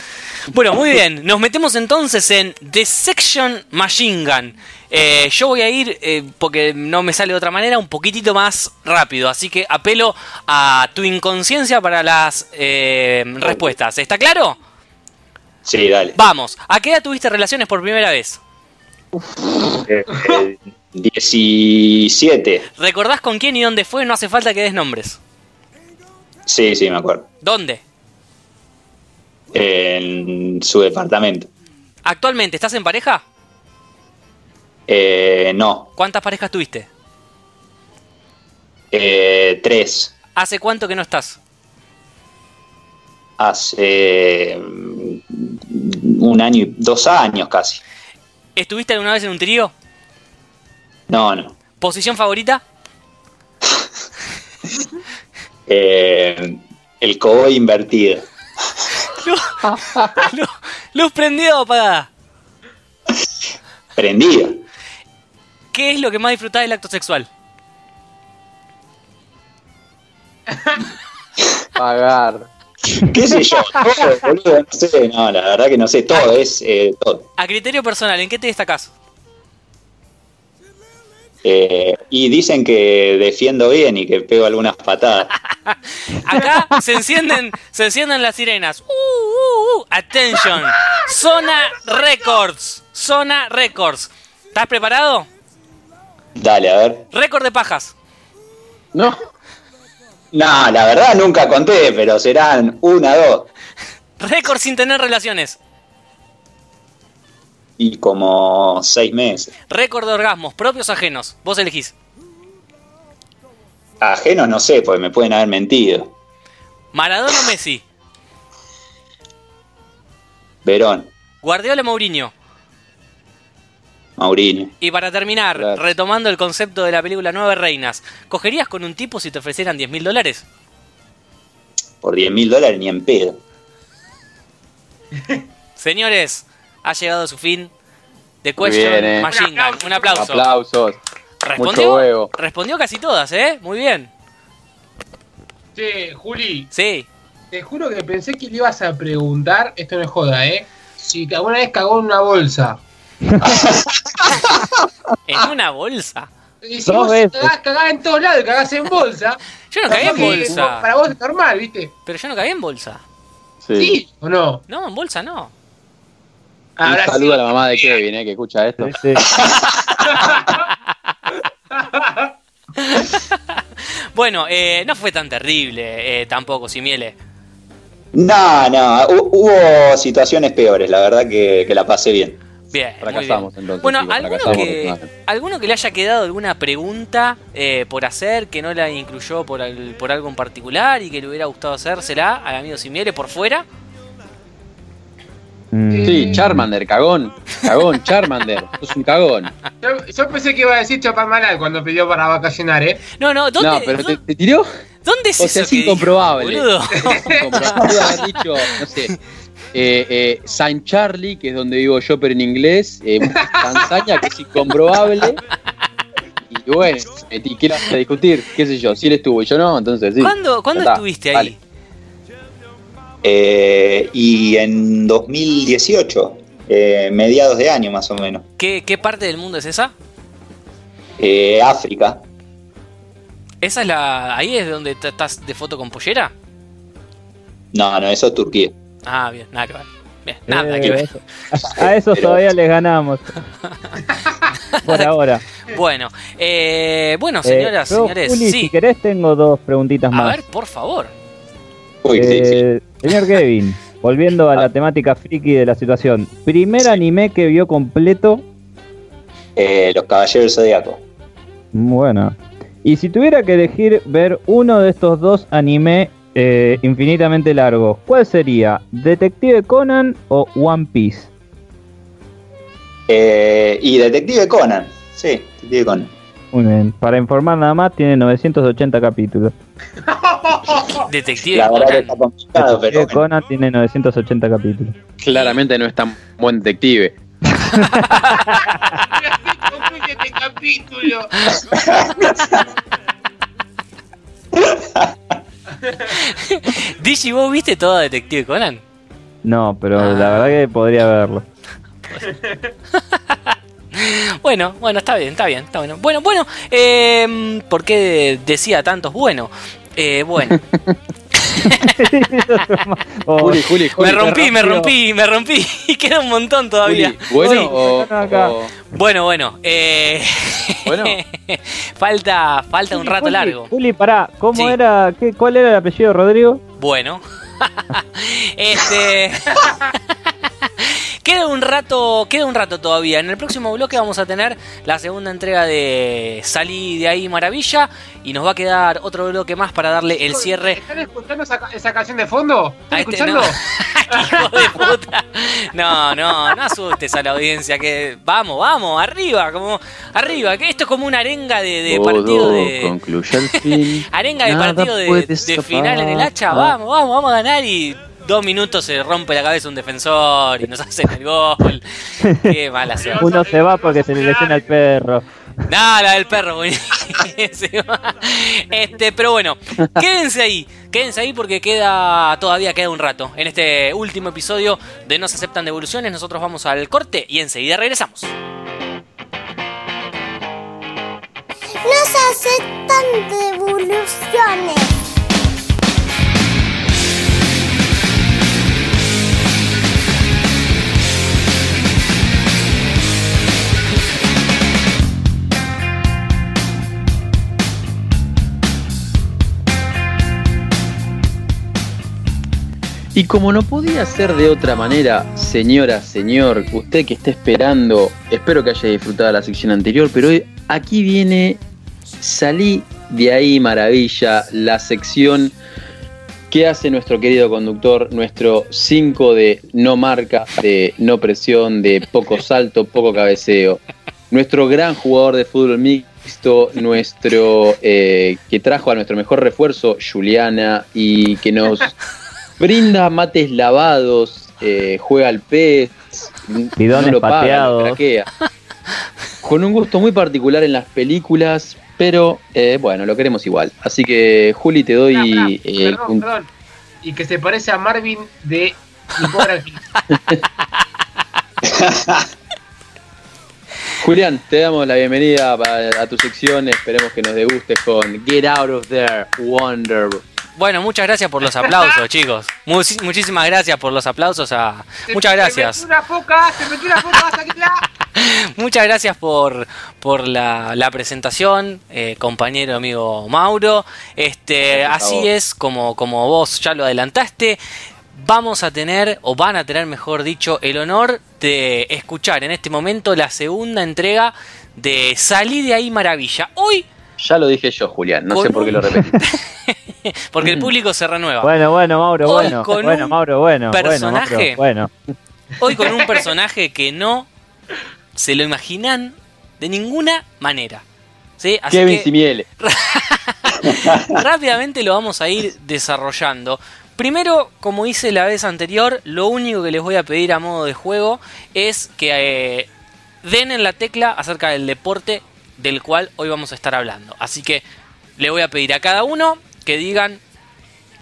Bueno, muy bien. Nos metemos entonces en The Section Machine Gun. Eh, yo voy a ir, eh, porque no me sale de otra manera, un poquitito más rápido. Así que apelo a tu inconsciencia para las eh, respuestas. ¿Está claro? Sí, dale. Vamos. ¿A qué edad tuviste relaciones por primera vez? Eh, eh, 17. ¿Recordás con quién y dónde fue? No hace falta que des nombres. Sí, sí, me acuerdo. ¿Dónde? En su departamento. ¿Actualmente estás en pareja? Eh, no, ¿Cuántas parejas tuviste? eh, tres. ¿Hace cuánto que no estás? Hace un año y dos años casi. ¿Estuviste alguna vez en un trío? No, no. ¿Posición favorita? Eh, el cowboy invertido. Luz, luz- luz prendida o apagada. Prendido. ¿Qué es lo que más disfrutás del acto sexual? Pagar. ¿Qué sé yo? Todo, boludo, no sé, no, la verdad que no sé. Todo es eh, todo. A criterio personal, ¿en qué te destacás? Eh, y dicen que defiendo bien y que pego algunas patadas. Acá se encienden, se encienden las sirenas. Uh, uh, uh. Attention. Zona Records. Zona Records. ¿Estás preparado? Dale, a ver. Récord de pajas. No. No, la verdad nunca conté, pero serán una, dos. Récord sin tener relaciones. Y como seis meses. Récord de orgasmos, propios o ajenos. Vos elegís. Ajenos no sé, porque me pueden haber mentido. Maradona o Messi. Verón, Guardiola Mourinho. Y para terminar, Claro. retomando el concepto de la película Nueve Reinas, ¿cogerías con un tipo si te ofrecieran 10 mil dólares? Por 10 mil dólares ni en pedo. Señores, ha llegado a su fin The Question bien, eh. Machine Gun. Un aplauso. Aplausos. ¿Respondió? Mucho huevo. Respondió casi todas, ¿eh? Muy bien. Che, Juli, Sí. te juro que pensé que le ibas a preguntar, esto no es joda, ¿eh? Si alguna vez cagó en una bolsa. En una bolsa. Y si Dos vos veces. cagás, cagás en todos lados y cagás en bolsa, Yo no cagué en bolsa. Para vos es normal, ¿viste? Pero yo no cagué en bolsa. ¿Sí, o no? No, en bolsa no. Un saludo a la mamá de Kevin, eh, que escucha esto. Sí, sí. Bueno, eh, no fue tan terrible eh, tampoco, Simiele. No, no, hu- hubo situaciones peores, la verdad que, que la pasé bien. Bien, Fracasamos, bien. entonces, Bueno, chicos, ¿alguno fracasamos que. ¿alguno que le haya quedado alguna pregunta eh, por hacer que no la incluyó por, por algo en particular y que le hubiera gustado hacérsela al amigo Simiele por fuera? Mm, Sí, Charmander, cagón. Cagón, Charmander. Sos un cagón. Yo, yo pensé que iba a decir Chapán Malal cuando pidió para vacacionar, ¿eh? No, no, ¿dónde, No, pero te, dónde- te tiró. ¿dónde es O eso sea, es que dijo, incomprobable. boludo? Pudo haber dicho, no sé. Eh, eh, Saint Charlie, que es donde vivo yo, pero en inglés. Eh, Tanzania, que es incomprobable. Y bueno, eh, ¿y ¿qué le vas a discutir? ¿Qué sé yo? Si él estuvo y yo no, entonces sí. ¿Cuándo, ¿cuándo Ya está, estuviste ahí? vale. Eh, y en 2018, eh, mediados de año más o menos. ¿Qué, qué parte del mundo es esa? Eh, África. ¿Esa es la. ahí es donde estás de foto con pollera? No, no, eso es Turquía. Ah, bien, nada que ver. Bien, nada Eh, que ver. eso. A, a esos Pero- todavía les ganamos. Por ahora. Bueno, eh, bueno, Eh, señoras, yo, señores, Juli, sí. si querés tengo dos preguntitas A más. ver, por favor. Uy, sí, sí. Eh, Señor Kevin, volviendo a la Ah. temática friki de la situación. Primer anime que vio completo, Eh, los Caballeros del Zodíaco. bueno. Y si tuviera que elegir ver uno de estos dos anime eh, infinitamente largos, ¿cuál sería? ¿Detective Conan o One Piece? Eh, y Detective Conan. Sí, Detective Conan. Muy bien. Para informar nada más, tiene 980 capítulos. Detective La verdad que Conan. está complicado, pero Detective bueno. Conan tiene 980 capítulos. Claramente no es tan buen detective. Este capítulo. Digi, ¿vos viste todo Detective Conan? No, pero Ah. la verdad que podría verlo. Bueno, bueno, está bien, está bien, está bueno. Bueno, bueno, eh, ¿por qué decía tantos bueno? Eh, bueno, Oh, Juli, Juli, Juli. me rompí, me rompí, me rompí y queda un montón todavía. Juli, bueno Sí. o, Bueno, bueno, eh, Bueno. falta, falta un Juli, rato Juli, largo. Juli, pará, ¿cómo Sí. era? Qué, ¿Cuál era el apellido de Rodrigo? Bueno. este. Queda un rato. Queda un rato todavía. En el próximo bloque vamos a tener la segunda entrega de Salí de ahí Maravilla. Y nos va a quedar otro bloque más para darle el cierre. ¿Están escuchando esa, esa canción de fondo? ¿Están este- escuchando? no. Hijo de puta. No, no, no asustes a la audiencia. Que vamos, vamos, arriba, como arriba. Que esto es como una arenga de, de partido de. concluye al fin. Arenga de Nada partido de, de final en el hacha. Vamos, vamos, vamos a ganar y dos minutos se rompe la cabeza un defensor y nos hacen el gol. Qué mala suerte. Uno se va porque se le lesiona el perro. Nada, la del perro, buenísimo. Este, pero bueno, quédense ahí, quédense ahí porque queda todavía queda un rato. En este último episodio de No se aceptan devoluciones, nosotros vamos al corte y enseguida regresamos. No se aceptan devoluciones. Y como no podía ser de otra manera, señora, señor, usted que está esperando, espero que haya disfrutado la sección anterior, pero hoy aquí viene, salí de ahí maravilla, la sección que hace nuestro querido conductor, nuestro 5 de no marca, de no presión, de poco salto, poco cabeceo, nuestro gran jugador de fútbol mixto, nuestro eh, que trajo a nuestro mejor refuerzo, Juliana, y que nos brinda mates lavados, eh, juega al pez, Bidones no lo paga, pateados. lo craquea. Con un gusto muy particular en las películas, pero eh, bueno, lo queremos igual. Así que, Juli, te doy eh, perdón, un- perdón. Y que se parece a Marvin de. Julián, te damos la bienvenida a, a tu sección. Esperemos que nos degustes con Get Out of There, Wonder. Bueno, muchas gracias por los aplausos, chicos. Muchísimas gracias por los aplausos. A... Se- Muchas Se gracias. metió una foca, se metió una foca, sáquenla. Muchas gracias por, por la, la presentación, eh, compañero amigo Mauro. Este, así es, como, como vos ya lo adelantaste. Vamos a tener, o van a tener, mejor dicho, el honor de escuchar en este momento la segunda entrega de Salí de ahí Maravilla. Hoy, Ya lo dije yo, Julián. No sé por qué un- lo repetí. porque el público se renueva. Bueno, bueno, Mauro, Hoy bueno. con Bueno, un Mauro, bueno. personaje. Bueno, Mauro, bueno. Hoy con un personaje que no se lo imaginan de ninguna manera. ¿Sí? Así Kevin que- Simiele. Rápidamente lo vamos a ir desarrollando. Primero, como hice la vez anterior, lo único que les voy a pedir a modo de juego es que eh, den en la tecla acerca del deporte del cual hoy vamos a estar hablando. Así que le voy a pedir a cada uno que digan